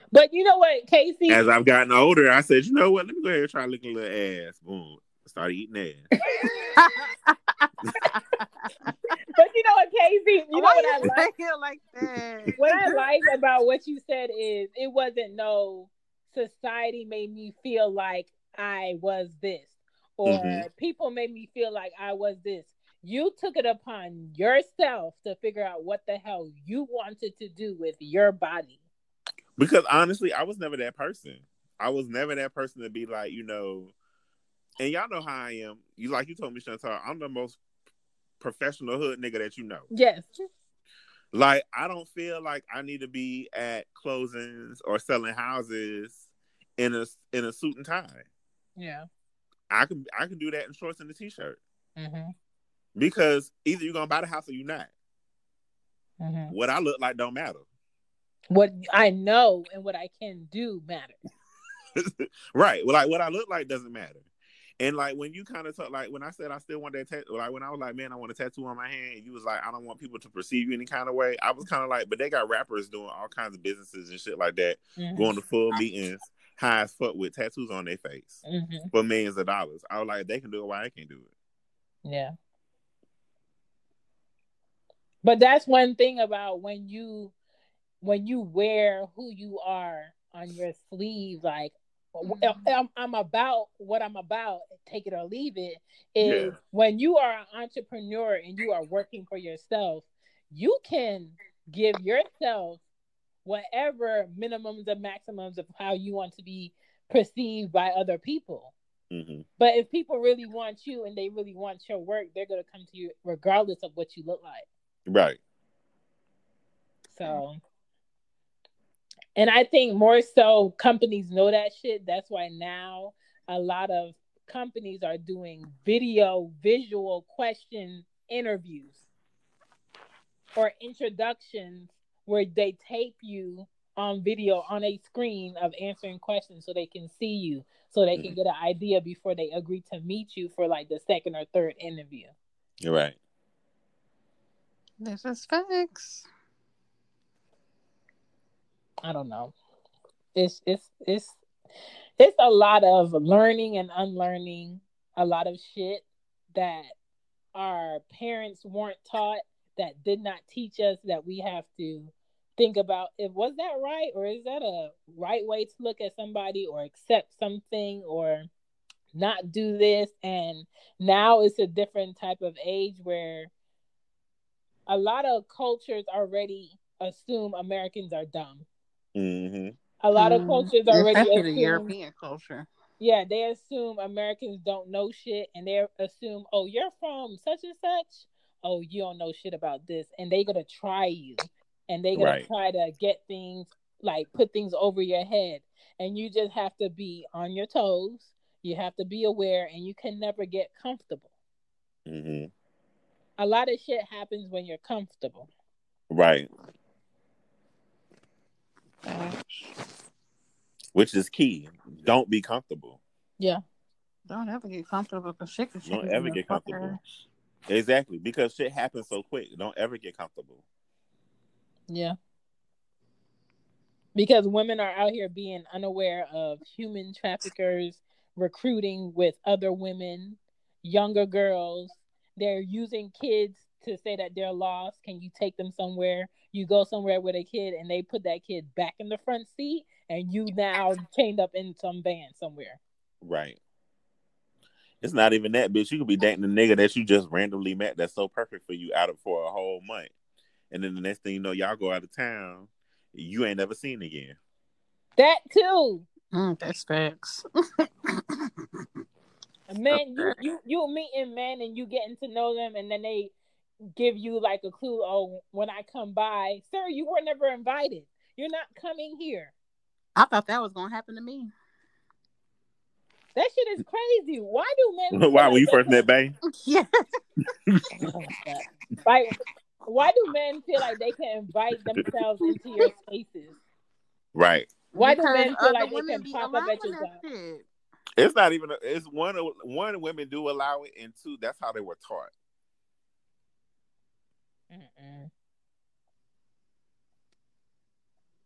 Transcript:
But you know what, Casey? As I've gotten older, I said, you know what? Let me go ahead and try licking a little ass. Boom. Started eating ass. but you know what, Casey? You know what I like? like that? What I like about what you said is it wasn't no society made me feel like I was this, or mm-hmm. people made me feel like I was this you took it upon yourself to figure out what the hell you wanted to do with your body. Because honestly, I was never that person. I was never that person to be like, you know, and y'all know how I am. You like you told me, Chantal, I'm the most professional hood nigga that you know. Yes. Like I don't feel like I need to be at closings or selling houses in a in a suit and tie. Yeah. I can I can do that in shorts and a t-shirt. Mm-hmm because either you're gonna buy the house or you're not. Mm-hmm. What I look like don't matter. What I know and what I can do matter. right. Well, like what I look like doesn't matter. And like when you kind of talk, like when I said I still want that tattoo, like when I was like, man, I want a tattoo on my hand, you was like, I don't want people to perceive you any kind of way. I was kind of like, but they got rappers doing all kinds of businesses and shit like that, mm-hmm. going to full meetings, high as fuck with tattoos on their face mm-hmm. for millions of dollars. I was like, they can do it, why I can't do it? Yeah. But that's one thing about when you when you wear who you are on your sleeve, like mm-hmm. I'm, I'm, about what I'm about, take it or leave it. Is yeah. when you are an entrepreneur and you are working for yourself, you can give yourself whatever minimums and maximums of how you want to be perceived by other people. Mm-hmm. But if people really want you and they really want your work, they're going to come to you regardless of what you look like. Right. So, and I think more so companies know that shit. That's why now a lot of companies are doing video, visual question interviews or introductions where they tape you on video on a screen of answering questions so they can see you so they can mm-hmm. get an idea before they agree to meet you for like the second or third interview. You're right. This is facts. I don't know. It's it's it's it's a lot of learning and unlearning a lot of shit that our parents weren't taught that did not teach us that we have to think about if was that right or is that a right way to look at somebody or accept something or not do this and now it's a different type of age where a lot of cultures already assume Americans are dumb. Mm-hmm. A lot of mm-hmm. cultures already assume, the European culture. Yeah, they assume Americans don't know shit, and they assume, oh, you're from such and such. Oh, you don't know shit about this, and they're gonna try you, and they're gonna right. try to get things like put things over your head, and you just have to be on your toes. You have to be aware, and you can never get comfortable. Mm-hmm a lot of shit happens when you're comfortable. Right. Which is key. Don't be comfortable. Yeah. Don't ever get comfortable because shit Don't ever get comfortable. Exactly. Because shit happens so quick. Don't ever get comfortable. Yeah. Because women are out here being unaware of human traffickers recruiting with other women, younger girls, they're using kids to say that they're lost. Can you take them somewhere? You go somewhere with a kid and they put that kid back in the front seat and you now chained up in some van somewhere. Right. It's not even that, bitch. You could be dating a nigga that you just randomly met that's so perfect for you out of for a whole month. And then the next thing you know, y'all go out of town, you ain't never seen again. That too. Mm, that's facts. Man, you, you you meeting men and you getting to know them and then they give you like a clue, oh, when I come by, sir, you were never invited. You're not coming here. I thought that was gonna happen to me. That shit is crazy. Why do men? Why when you first met Bay? Yeah. like, why do men feel like they can invite themselves into your spaces? Right. Why do men feel like they can pop up at your that job? It's not even. A, it's one. One women do allow it, and two, that's how they were taught. Mm-mm.